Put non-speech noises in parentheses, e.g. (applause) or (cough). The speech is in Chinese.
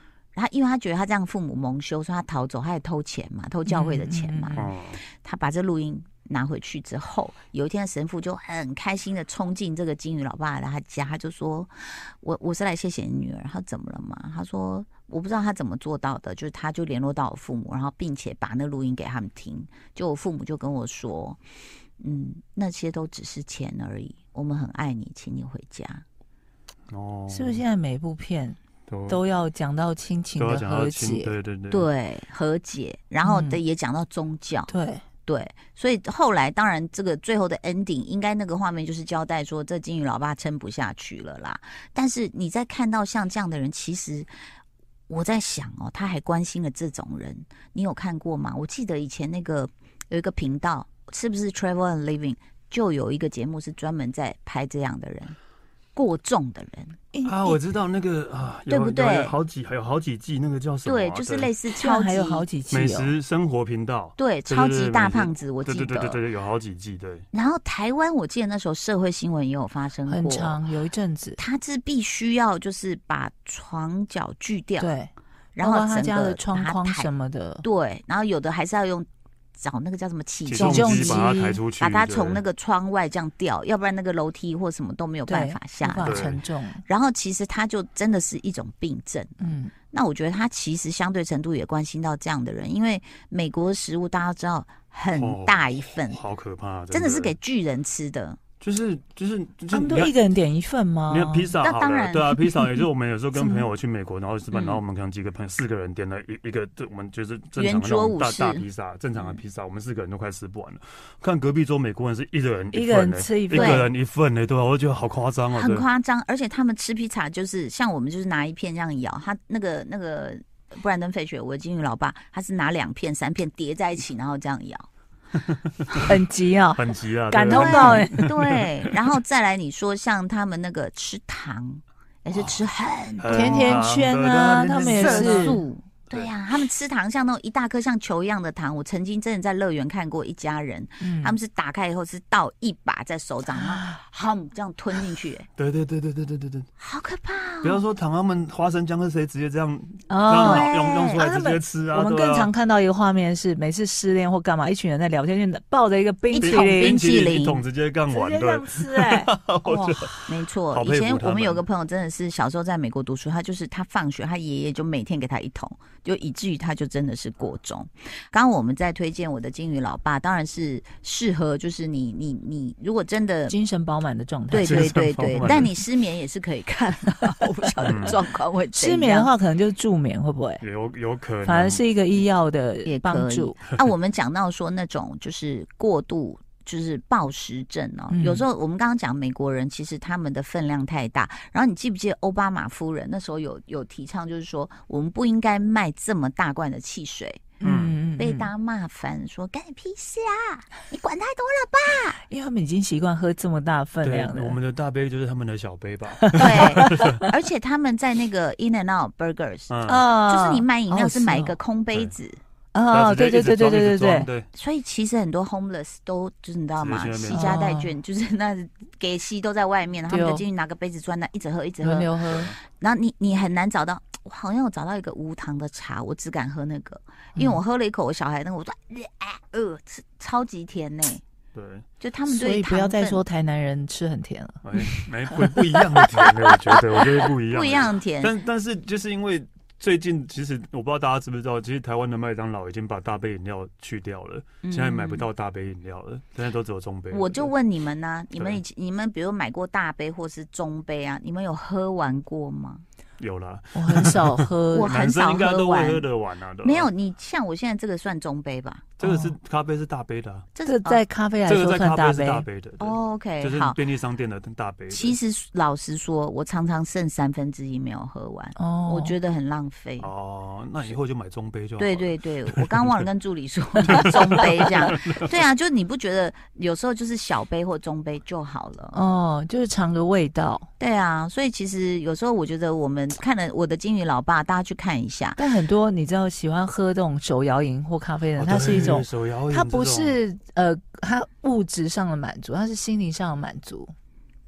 他因为他觉得他这样父母蒙羞，说他逃走，他也偷钱嘛，偷教会的钱嘛。嗯嗯嗯、他把这录音拿回去之后，有一天神父就很开心的冲进这个金鱼老爸来他家，他就说：“我我是来谢谢你女儿。”他怎么了嘛？他说：“我不知道他怎么做到的，就是他就联络到我父母，然后并且把那录音给他们听。就我父母就跟我说：‘嗯，那些都只是钱而已，我们很爱你，请你回家。’哦，是不是现在每部片？”都要讲到亲情的和解，对对对，对和解，然后的也讲到宗教，嗯、对对，所以后来当然这个最后的 ending 应该那个画面就是交代说这金鱼老爸撑不下去了啦。但是你在看到像这样的人，其实我在想哦，他还关心了这种人，你有看过吗？我记得以前那个有一个频道，是不是 Travel and Living 就有一个节目是专门在拍这样的人。过重的人啊，我知道那个啊，对不对？好几还有好几季，那个叫什么？对，就是类似超级还有好几季美食生活频道，对，超级大胖子，我记得，对对对对，有好几季，对。然后台湾，我记得那时候社会新闻也有发生过，很长有一阵子，他是必须要就是把床脚锯掉，对，然后他家的窗框什么的，对，然后有的还是要用。找那个叫什么起重机把它抬出去，把它从那个窗外这样吊，要不然那个楼梯或什么都没有办法下来，沉重。然后其实它就真的是一种病症。嗯，那我觉得它其实相对程度也关心到这样的人，因为美国食物大家知道很大一份，好可怕，真的是给巨人吃的。就是就是，他们都一个人点一份吗？你看披萨好了，对啊，披萨也是我们有时候跟 (laughs) 朋友去美国，然后吃饭，然后我们可能几个朋友四个人点了一一个，这我们就是正常的那种大大披萨，正常的披萨，我们四个人都快吃不完了。看隔壁桌美国人是一个人一个人吃一份，一个人一份呢，对啊，我觉得好夸张啊，很夸张。而且他们吃披萨就是像我们就是拿一片这样咬，他那个那个布兰登·费雪，我的金鱼老爸，他是拿两片三片叠在一起，然后这样咬。(laughs) 很急啊，(laughs) 很急啊，感通到哎，对，然后再来你说像他们那个吃糖，也是吃很甜甜圈啊，他们也是。对呀、啊，他们吃糖像那种一大颗像球一样的糖。我曾经真的在乐园看过一家人，嗯、他们是打开以后是倒一把在手掌上，好 (laughs) 这样吞进去。对对对对对对对对，好可怕、哦！不要说糖，他们花生酱是谁直接这样哦，用用出来直接吃啊。我们更常看到一个画面是，每次失恋或干嘛，一群人在聊天，就抱着一个冰淇淋，冰淇淋一桶直接干完，对，吃哎，(laughs) 哇，没错。以前我们有个朋友真的是小时候在美国读书，他就是他放学，他爷爷就每天给他一桶。就以至于他就真的是过重。刚刚我们在推荐我的金鱼老爸，当然是适合就是你你你如果真的精神饱满的状态，对对对对。但你失眠也是可以看，(laughs) 我不晓得状况会失眠的话，可能就是助眠会不会？有有可能，反而是一个医药的帮助。啊，我们讲到说那种就是过度。就是暴食症哦，有时候我们刚刚讲美国人其实他们的分量太大，然后你记不记得奥巴马夫人那时候有有提倡，就是说我们不应该卖这么大罐的汽水，嗯，被大家骂烦，说干你屁事啊，你管太多了吧？因为他们已经习惯喝这么大分量了，我们的大杯就是他们的小杯吧？对，(laughs) 而且他们在那个 In and Out Burgers，嗯，就是你买饮料是买一个空杯子。哦，对对对对对对对，所以其实很多 homeless 都就是你知道吗？携家带眷，就是那给息都在外面，他们就进去拿个杯子装，那一直喝一直喝，轮流喝。然后你你很难找到，我好像我找到一个无糖的茶，我只敢喝那个，因为我喝了一口，我小孩那个我说，呃，超级甜呢。对，就他们所以不要再说台南人吃很甜了，没不不一样的甜的，我觉得我觉得不一样，不一样的甜。但但是就是因为最近其实我不知道大家知不知道，其实台湾的麦当劳已经把大杯饮料去掉了，现在买不到大杯饮料了，现在都只有中杯。我就问你们呢，你们以前你们比如买过大杯或是中杯啊，你们有喝完过吗？有啦，我很少喝，(laughs) 我很少喝完，喝得完啊。没有，你像我现在这个算中杯吧？这个是咖啡是大杯的，这个在咖啡来说算大杯的。OK，就是便利商店的大杯。其实老实说，我常常剩三分之一没有喝完，哦，我觉得很浪费。哦，那以后就买中杯就好。对对对，我 (laughs) 刚忘了跟助理说中杯这样。(laughs) 对啊，就你不觉得有时候就是小杯或中杯就好了？哦，就是尝个味道。对啊，所以其实有时候我觉得我们。看了我的金鱼老爸，大家去看一下。但很多你知道喜欢喝这种手摇饮或咖啡的，它是一种手摇饮，它不是呃，它物质上的满足，它是心灵上的满足。